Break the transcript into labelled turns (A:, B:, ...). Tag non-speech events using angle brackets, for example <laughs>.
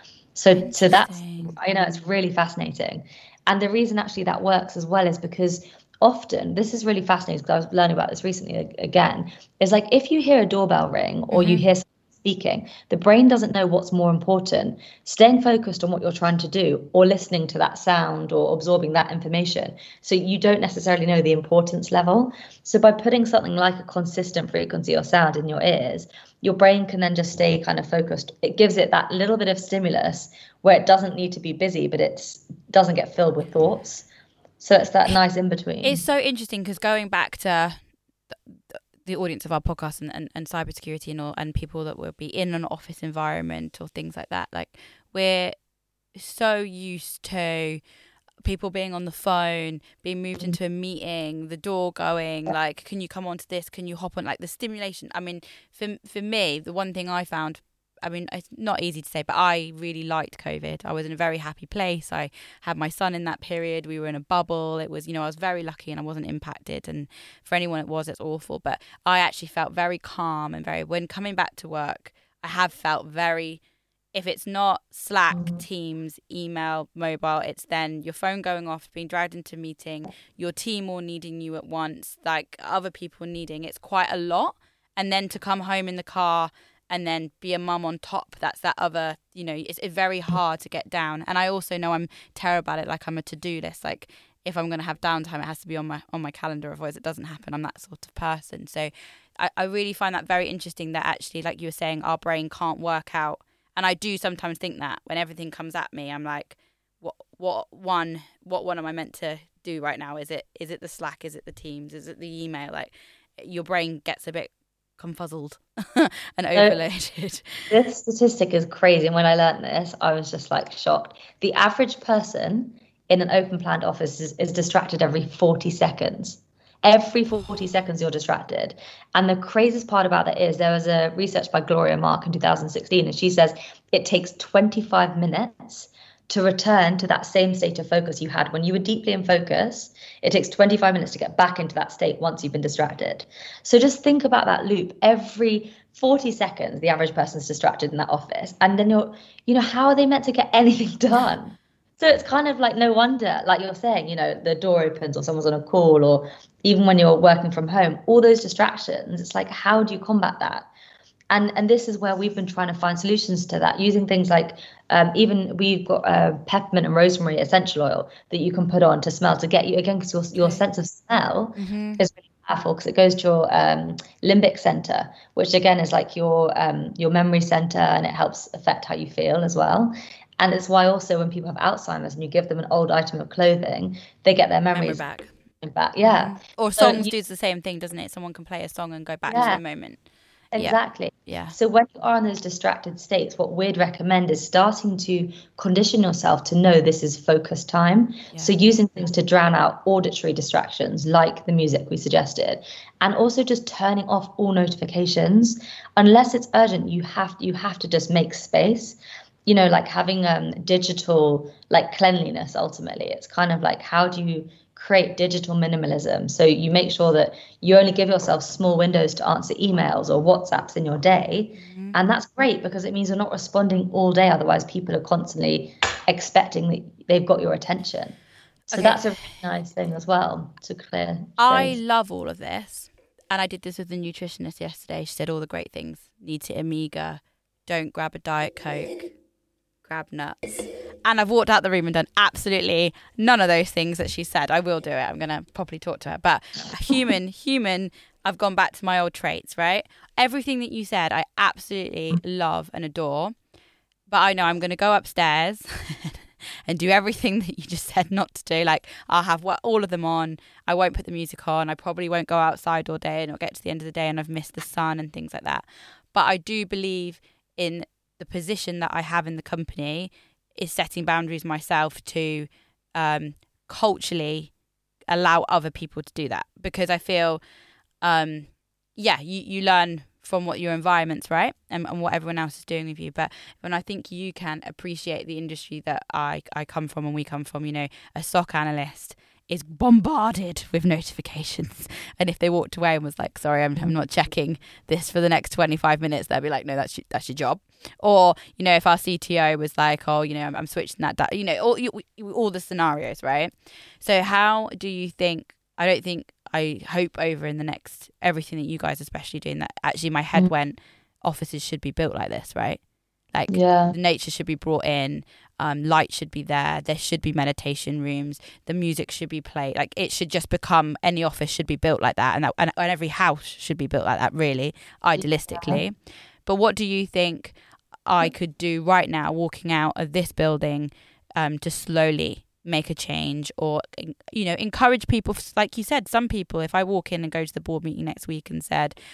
A: So, so that's. I know it's really fascinating, and the reason actually that works as well is because often this is really fascinating because I was learning about this recently again. Is like if you hear a doorbell ring or you hear speaking, the brain doesn't know what's more important: staying focused on what you're trying to do, or listening to that sound or absorbing that information. So you don't necessarily know the importance level. So by putting something like a consistent frequency or sound in your ears, your brain can then just stay kind of focused. It gives it that little bit of stimulus where it doesn't need to be busy, but it doesn't get filled with thoughts. So it's that nice in between.
B: It's so interesting because going back to the, audience of our podcast and, and, and cybersecurity and all, and people that will be in an office environment or things like that, like we're so used to people being on the phone, being moved mm-hmm. into a meeting, the door going, like, can you come onto this? Can you hop on? Like the stimulation. I mean, for for me, the one thing I found. I mean, it's not easy to say, but I really liked COVID. I was in a very happy place. I had my son in that period. We were in a bubble. It was, you know, I was very lucky and I wasn't impacted. And for anyone it was, it's awful. But I actually felt very calm and very, when coming back to work, I have felt very, if it's not Slack, mm. Teams, email, mobile, it's then your phone going off, being dragged into a meeting, your team all needing you at once, like other people needing. It's quite a lot. And then to come home in the car and then be a mum on top, that's that other, you know, it's, very hard to get down. And I also know I'm terrible at it, like I'm a to do list. Like if I'm going to have downtime, it has to be on my on my calendar. Otherwise, it doesn't happen. I'm that sort of person. So I, I really find that very interesting that actually, like you were saying, our brain can't work out. And I do sometimes think that when everything comes at me, I'm like, what what one what one am I meant to do right now? Is it is it the Slack? Is it the Teams? Is it the email? Like your brain gets a bit confuzzled <laughs> and overloaded.
A: This statistic is crazy. And when I learned this, I was just like shocked. The average person in an open planned office is, is distracted every 40 seconds. Every 40 seconds, you're distracted. And the craziest part about that is there was a research by Gloria Mark in 2016, and she says it takes 25 minutes to return to that same state of focus you had when you were deeply in focus. It takes 25 minutes to get back into that state once you've been distracted. So just think about that loop. Every 40 seconds, the average person's distracted in that office. And then you're, you know, how are they meant to get <laughs> anything done? So it's kind of like no wonder, like you're saying, you know, the door opens or someone's on a call, or even when you're working from home, all those distractions. It's like, how do you combat that? And and this is where we've been trying to find solutions to that using things like um, even we've got uh, peppermint and rosemary essential oil that you can put on to smell to get you again because your your sense of smell is really powerful because it goes to your um, limbic center, which again is like your um, your memory center and it helps affect how you feel as well. And it's why also when people have Alzheimer's and you give them an old item of clothing, they get their memories
B: back.
A: back. Yeah,
B: Or
A: So
B: songs
A: you-
B: do the same thing, doesn't it? Someone can play a song and go back to
A: Yeah.
B: the moment.
A: Exactly.
B: Yeah.
A: So when you are in those distracted states, what we'd recommend is starting to condition yourself to know this is focus time. So using things to drown out auditory distractions like the music we suggested, and also just turning off all notifications unless it's urgent. You have you have to just make space. You know, like having um, digital like cleanliness. Ultimately, it's kind of like how do you create digital minimalism. So you make sure that you only give yourself small windows to answer emails or WhatsApps in your day. Mm-hmm. And that's great because it means you're not responding all day. Otherwise, people are constantly expecting that they've got your attention. So
B: Okay.
A: that's a really nice thing as well to clear.
B: I love all of this. And I did this with the nutritionist yesterday. She said all the great things. Need to Amiga. Don't grab a Diet Coke. Grab nuts. And I've walked out the room and done absolutely none of those things that she said. I will do it. I'm going to properly talk to her. But human, <laughs> human, I've gone back to my old traits, right? Everything that you said, I absolutely mm. love and adore. But I know I'm going to go upstairs <laughs> and do everything that you just said not to do. Like I'll have what all of them on. I won't put the music on. I probably won't go outside all day, and it'll get to the end of the day, and I've missed the sun and things like that. But I do believe in the position that I have in the company is setting boundaries myself to um, culturally allow other people to do that. Because I feel, um, yeah, you you learn from what your environment's right? And, and what everyone else is doing with you. But when i think you can appreciate the industry that i i come from and we come from you know a SOC analyst is bombarded with notifications. <laughs> And if they walked away and was like, "Sorry, I'm, I'm not checking this for the next 25 minutes," they'd be like, "No, that's your, that's your job." Or you know, if our CTO was like, "Oh, you know, I'm, I'm switching that," da-, you know, all you, all the scenarios, right? So how do you think? I don't think I hope over in the next everything that you guys especially doing that actually my head mm. went offices should be built like this, right? Like yeah. nature should be brought in, um, light should be there, there should be meditation rooms, the music should be played. Like it should just become any office should be built like that, and that, and, and every house should be built like that. Really, idealistically. Yeah. But what do you think I could do right now, walking out of this building, um, to slowly make a change or you know encourage people like you said some people if i walk in and go to the board meeting next week and said